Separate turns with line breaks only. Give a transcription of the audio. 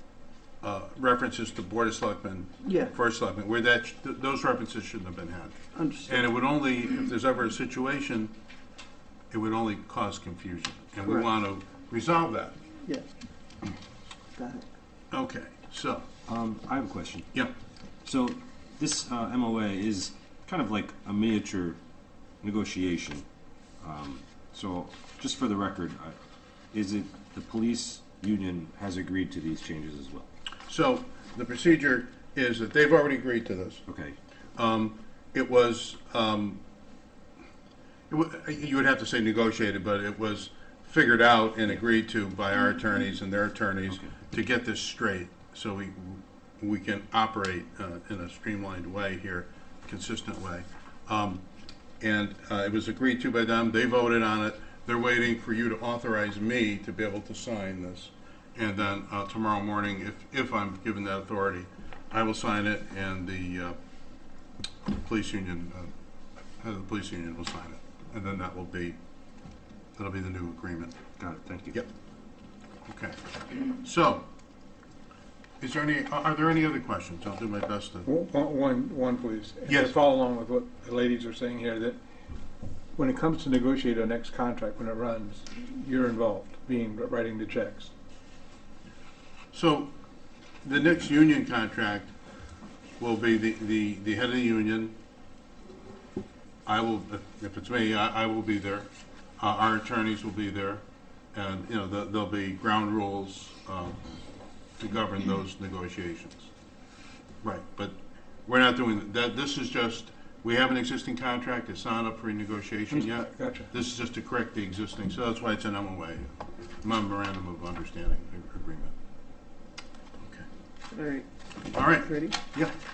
uh, references to Board of Selectmen,
yeah,
First Selectmen, where that, sh- th- those references shouldn't have been had.
understood.
And it would only, if there's ever a situation, it would only cause confusion. And we
Correct.
want to resolve that.
Yeah. Got it.
Okay, so,
Um, I have a question.
yeah,
So this uh, MOA is kind of like a miniature negotiation. Um, so just for the record, I, is it the police union has agreed to these changes as well?
so the procedure is that they've already agreed to this.
Okay.
It was, um, it wa- you would have to say negotiated, but it was figured out and agreed to by our attorneys and their attorneys to get this straight, so we, we can operate uh, in a streamlined way here, consistent way. Um, And uh, it was agreed to by them, they voted on it, they're waiting for you to authorize me to be able to sign this. And then uh, tomorrow morning, if, if I'm given that authority, I will sign it, and the uh, police union, uh, head of the police union will sign it, and then that will be, that'll be the new agreement.
Got it. Thank you.
Yep. Okay. So, is there any, are are there any other questions? I'll do my best to,
One, one- one, please. And to
Yes.
Follow along with what the ladies are saying here, that when it comes to negotiate our next contract, when it runs, you're involved, being, writing the checks.
so, the next union contract will be the, the, the head of the union. I will, if- if it's me, I, I will be there. Uh, Our attorneys will be there, and, you know, there- there'll be ground rules uh, to govern those negotiations. Right, but we're not doing, that, this is just, we have an existing contract, it's not up for renegotiation yet.
Gotcha.
This is just to correct the existing, so that's why it's an MOA, memorandum of understanding a- agreement. Okay,
All right,
all right,
ready?
yeah,